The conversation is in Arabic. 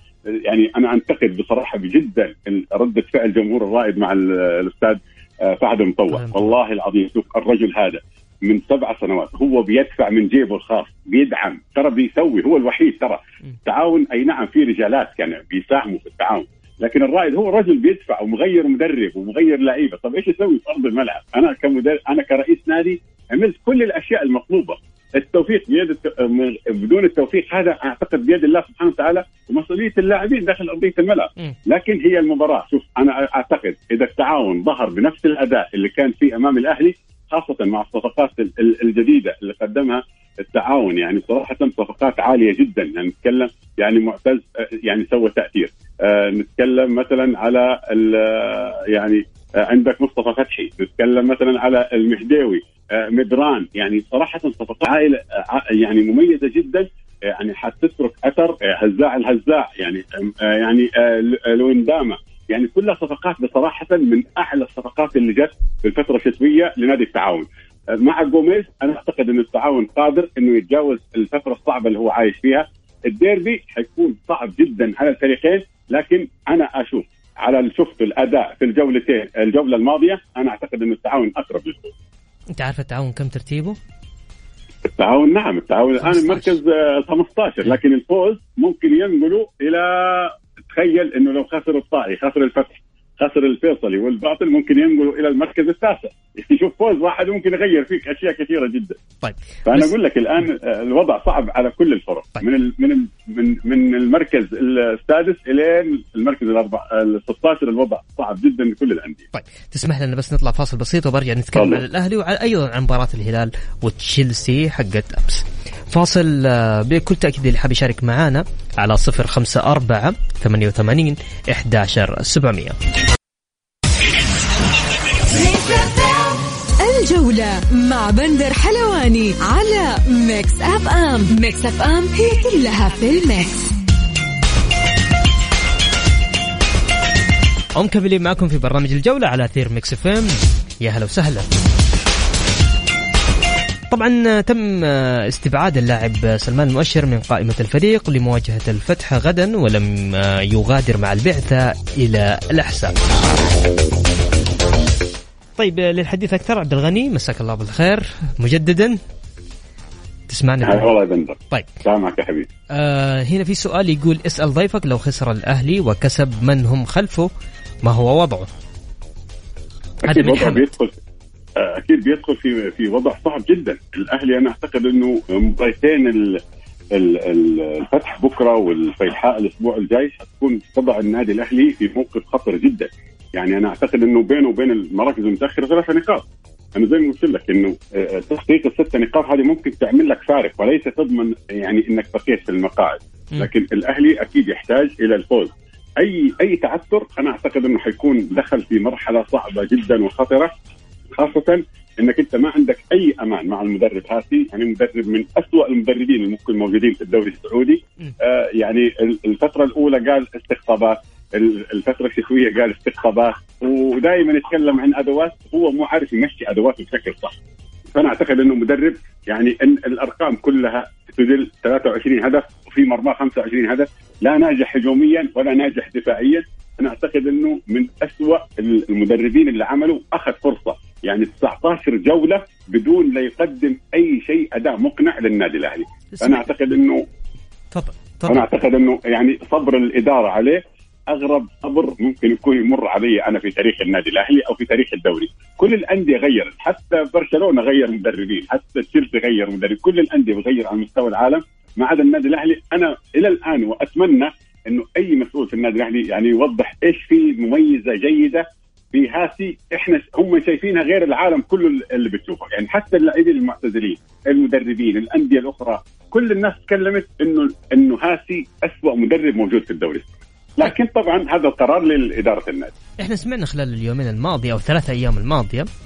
يعني أنا أنتقد بصراحة جدا رده فعل جمهور الرائد مع ال- الأستاذ آه، فهد المطوع. والله العظيم شوف الرجل هذا من سبع سنوات هو بيدفع من جيبه الخاص بيدعم ترى بيسوي هو الوحيد ترى. التعاون أي نعم في رجالات كانوا بيساهموا في التعاون لكن الرائد هو رجل بيدفع ومغير مدرب ومغير لعيبة. طب إيش يسوي في أرض الملعب؟ أنا كمدرب أنا كرئيس نادي عملت كل الأشياء المطلوبة. التوفيق بيد بدون التوفيق هذا أعتقد بيد الله سبحانه وتعالى ومسؤولية اللاعبين داخل أرضية الملعب. لكن هي المباراة شوف أنا أعتقد إذا التعاون ظهر بنفس الأداء اللي كان فيه أمام الأهلي خاصة مع الصفقات ال- ال- الجديدة اللي قدمها التعاون يعني صراحة صفقات عالية جدا. يعني نتكلم يعني معتز آه، يعني سوى تأثير. آه، نتكلم مثلا على ال- يعني آه، عندك مصطفى فتحي. نتكلم مثلا على المهداوي آه، مدران. يعني صراحة صفقات عائلة آه، يعني مميزة جدا. يعني حتترك أثر آه، هزاع الهزاع. يعني آه، يعني آه، لوينداما. يعني كلها صفقات بصراحة من أعلى الصفقات اللي جت في الفترة الشتوية لنادي التعاون. مع جوميز أنا أعتقد إن التعاون قادر إنه يتجاوز الفترة الصعبة اللي هو عايش فيها الديربي حيكون صعب جدا على الفريقين لكن أنا أشوف على شفت الأداء في الجولتين الجولة الماضية أنا أعتقد ان التعاون أقرب للفوز أنت عارف التعاون كم ترتيبه؟ التعاون نعم التعاون الآن 15. المركز آه، 15 لكن الفوز ممكن ينقلوا إلى تخيل إنه لو خسر الطائي خسر الفتح خسر الفيصلي والباطل ممكن ينقلوا إلى المركز التاسع يشوف فوز واحد ممكن يغير فيك أشياء كثيرة جدا. طيب فأنا بس- أقول لك الآن آه، الوضع صعب على كل الفرق. طيب. من ال من ال من من المركز السادس إلى المركز الاربع ال 16 الوضع صعب جدا لكل الأندية. طيب تسمح لنا بس نطلع فاصل بسيط وبرجع نتكلم. عن الأهلي وأيضا عن مباراة الهلال وتشيلسي حقت أمس. فاصل آه، بكل تأكيد اللي حاب يشارك معانا على 054 88 11 700 الجولة مع بندر حلواني على ميكس أف أم ميكس أف أم هي كلها في الميكس. ومكملين معكم في برنامج الجولة على أثير ميكس اف ام يا هلا وسهلا. طبعا تم استبعاد اللاعب سلمان المؤشر من قائمة الفريق لمواجهة الفتح غدا ولم يغادر مع البعثة إلى الأحساء. طيب للحديث أكثر عبد الغني مساك الله بالخير مجددا. تسمعني؟ هلا والله يا بندر. طيب. سامعك يا حبيبي. آه هنا في سؤال يقول اسأل ضيفك لو خسر الأهلي وكسب من هم خلفه ما هو وضعه؟ أكيد من وضع حمد بيدخل آه، أكيد بيدخل في في وضع صعب جدا. الأهلي أنا أعتقد إنه مباراتين ال- ال- ال- الفتح بكرة والفيحاء الأسبوع الجاي حتكون تضع النادي الأهلي في موقف خطر جدا. يعني أنا أعتقد إنه بينه وبين المراكز المتأخرة ثلاثة نقاط أنا زي ما قلت لك إنه آه، تحقيق الست نقاط هذه ممكن تعمل لك فارق وليس تضمن يعني إنك بقيت في المقاعد. لكن الأهلي أكيد يحتاج إلى الفوز أي أي تعثر أنا أعتقد إنه حيكون دخل في مرحلة صعبة جدا وخطرة خاصة إنك أنت ما عندك أي أمان مع المدرب هاسي يعني مدرب من أسوأ المدربين اللي ممكن موجودين في الدوري السعودي. آه يعني ال- الفترة الأولى قال استقطابات الفترة الشتويه قال استقطابات ودائما يتكلم عن أدوات هو مو عارف يمشي ادواته بشكل صح. فأنا أعتقد إنه مدرب يعني إن الأرقام كلها تدل 23 هدف وفي مرمى 25 هدف. لا ناجح هجوميا ولا ناجح دفاعيا. أنا أعتقد إنه من أسوأ المدربين اللي عملوا أخذ فرصة. يعني 19 جولة بدون لا يقدم أي شيء أداء مقنع للنادي الأهلي. فانا أعتقد إنه تفضل. أنا أعتقد إنه يعني صبر الإدارة عليه أغرب صبر ممكن يكون يمر علي أنا في تاريخ النادي الأهلي أو في تاريخ الدوري، كل الأندية غيرت، حتى برشلونة غير مدربين، حتى تشيلسي غير مدرب، كل الأندية بتغير على مستوى العالم. ما عدا النادي الأهلي، أنا إلى الآن وأتمنى إنه أي مسؤول في النادي الأهلي يعني يوضح إيش في مميزة جيدة في هاسي إحنا هم شايفينها غير العالم كله اللي بتشوفه، يعني حتى اللاعبين المعتزلين، المدربين، الأندية الأخرى، كل الناس تكلمت إنه إنه هاسي اسوء مدرب موجود في الدوري. لكن طبعا هذا قرار لإدارة النادي. إحنا سمعنا خلال اليومين الماضية أو ثلاث أيام الماضية